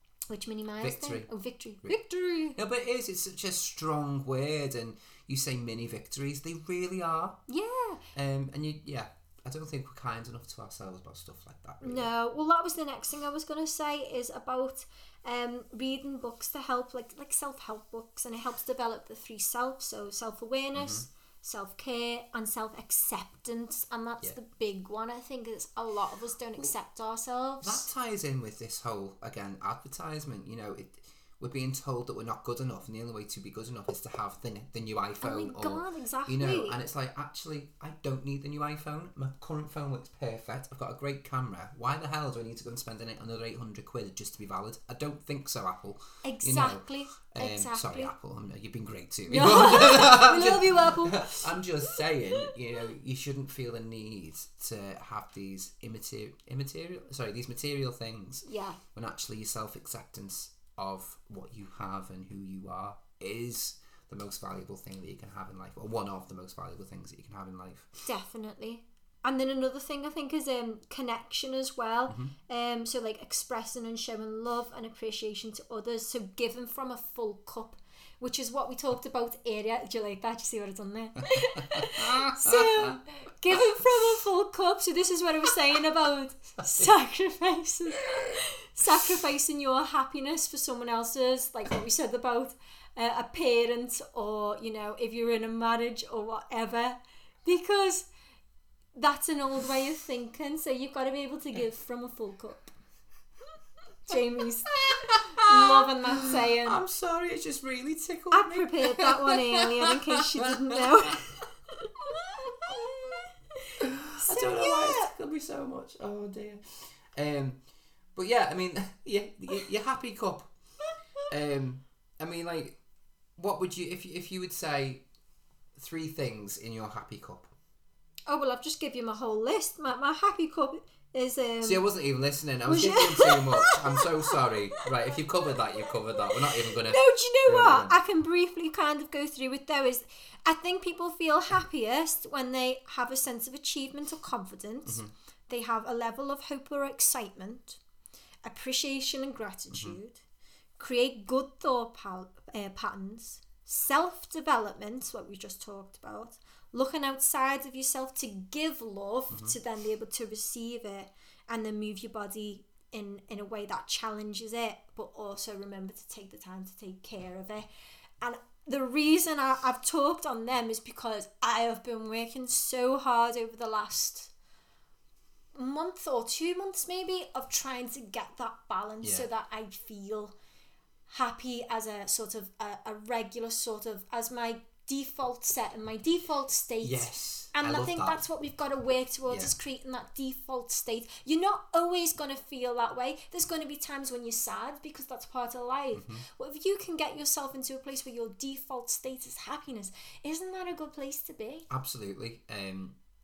which mini milestone Victory. oh victory victory No, but it is. It's such a strong word, and you say mini victories. They really are. yeah Um, and you, yeah, I don't think we're kind enough to ourselves about stuff like that. Really. no well that was the next thing i was gonna say is about um reading books to help like like self-help books and it helps develop the three self so self-awareness self-care and self-acceptance and that's Yeah. the big one i think is a lot of us don't accept ourselves That ties in with this whole again advertisement. You know, it, we're being told that we're not good enough, and the only way to be good enough is to have the the new iPhone. Oh my or, God, exactly. You know, and it's like actually, I don't need the new iPhone. My current phone works perfect. I've got a great camera. Why the hell do I need to go and spend another eight hundred quid just to be valid? I don't think so, Apple. You know, Exactly. um, exactly. Sorry, Apple. I'm, you've been great too. we love you, Apple. I'm just saying, you know, you shouldn't feel the need to have these immaterial, immaterial, sorry, these material things Yeah, when actually your self acceptance of what you have and who you are is the most valuable thing that you can have in life, or one of the most valuable things that you can have in life. definitely. And then another thing I think is um connection as well. Mm-hmm. Um, so like expressing and showing love and appreciation to others. So giving from a full cup. Which is what we talked about earlier. Do you like that? Do you see what I've done there? so, giving from a full cup. So this is what I was saying about sacrificing, sacrificing your happiness for someone else's. Like what we said about uh, a parent, or you know, if you're in a marriage or whatever, because that's an old way of thinking. So you've got to be able to give from a full cup. Jamie's loving that saying. I'm sorry, it just really tickled me. I me. prepared that one earlier in case you didn't know. I don't know why it's tickled me so much. Oh dear. Um, but yeah, I mean, yeah, your, your happy cup. Um, I mean, like, what would you if you, if you would say three things in your happy cup? Oh well, I've just given you my whole list. My, my happy cup is um. See, I wasn't even listening. I was Was you- too much. I'm so sorry. Right, if you've covered that, you've covered that. We're not even gonna. No, do you know what? I can briefly kind of go through with though. Is I think people feel happiest when they have a sense of achievement or confidence. Mm-hmm. They have a level of hope or excitement, appreciation and gratitude, Mm-hmm. create good thought pal- uh, patterns, self development, what we just talked about, looking outside of yourself to give love Mm-hmm. to then be able to receive it, and then move your body in in a way that challenges it, but also remember to take the time to take care of it. And the reason I, I've talked on them is because I have been working so hard over the last month or two months maybe of trying to get that balance so that I feel happy as a sort of a, a regular sort of as my default set and my default state Yes, and I I, think that. that's what we've got to work towards Yeah. is creating that default state. You're not always going to feel that way. There's going to be times when you're sad because that's part of life. Mm-hmm. But if you can get yourself into a place where your default state is happiness, isn't that a good place to be? Absolutely. Um,